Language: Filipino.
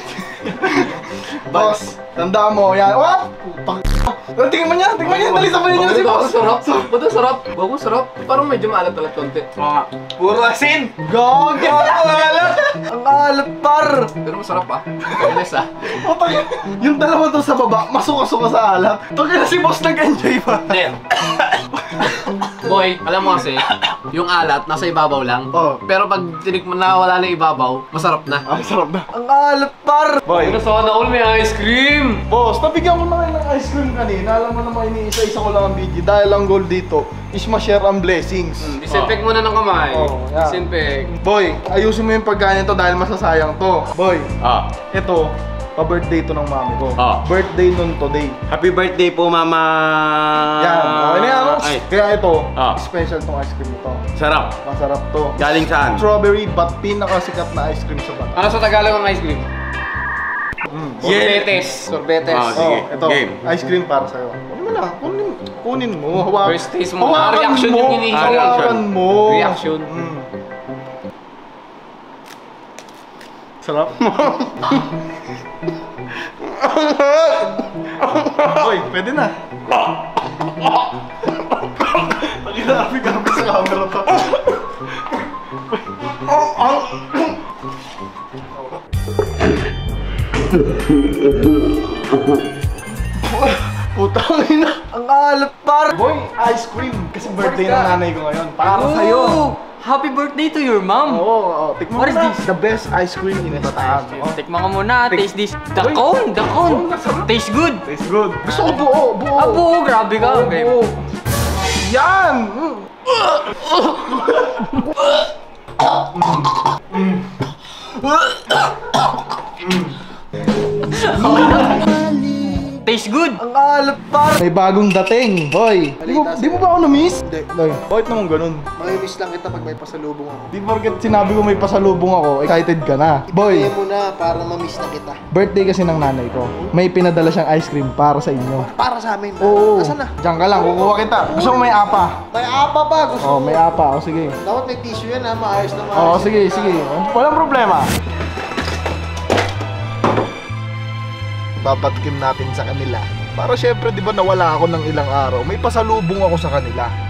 Boss, tandaan mo, yan. Hop! Putang Pero tingin mo niya, tingin mo niya, dali sabayin niyo na si boss. sarap. Ang sarap? Bago sarap. Parang medyo maalat-alat konti. Mga puro asin. Ang alat! Ang alat, par! Pero masarap ah. Honest ah. Putang Yung dalawa to sa baba, masuka-suka sa alat. Pag na si boss nag-enjoy pa. Then, Boy, alam mo kasi, yung alat nasa ibabaw lang. Oh. Pero pag tinikman na wala na ibabaw, masarap na. Ang sarap na. Ang alat par! Boy, Ano sana all may ice cream? boss, nabigyan ko na kayo ng ice cream kanina. Alam mo naman, iniisa-isa ko lang ang video. Dahil ang goal dito is ma-share ang blessings. Disinfect muna ng kamay. Oh, yeah. Disinfect. Boy, ayusin mo yung pagkain to dahil masasayang to. Boy, Ah. ito, pa-birthday to ng mami ko. Ah. Birthday nun today. Happy birthday po, Mama. Yan, okay na yan. boss. Ay, Kaya ito, Ah. special tong ice cream ito. sarap. Masarap to. Galing saan? Strawberry, but pinakasikat na ice cream sa bata. Ano sa Tagalog ang ice cream? Mm. Sorbetes. Sorbetes. Ah, sige. Oh, ito, Game. ice cream para sa'yo. Kunin mo na, kunin, kunin mo. Hawakan, First taste mo. hawakan Ah, reaction mo. yung hinihingi. Hawakan mo. Reaction. Mm. Sarap. Hoy, pwede na. Pagkinabi-gabi sa camera to. Putang ina, ang alat par. Boy, ice cream. Kasi birthday ng nanay ko ngayon. Para sa'yo. Happy birthday to your mom! Oo, oo. Tikman What is this? The best ice cream in Bataan. Oh. Tikman ko muna, Tik- taste this. The Uy. cone, the cone! Taste good! Tastes good. Gusto ko buo, buo. Ah, buo, grabe ka. Buo, Okay. buo. Yan! Mm. Taste May bagong dating. Hoy, di mo, di mo ba ako na-miss? Hindi. Bakit naman ganun? Mamimiss lang kita pag may pasalubong ako. Di porket sinabi ko may pasalubong ako, excited ka na. Boy, Kaya mo na para mamiss na kita. birthday kasi ng nanay ko. May pinadala siyang ice cream para sa inyo. Para sa amin. Oo. Asan na? Diyan ka lang, kukuha kita. Gusto mo may apa? May apa ba? Gusto Oh, mo? may apa. O sige. Dapat may tissue yan ha. Maayos na Oo, maayos. sige, sige. Walang problema. Babatikin natin sa kanila. Para syempre, di ba nawala ako ng ilang araw, may pasalubong ako sa kanila.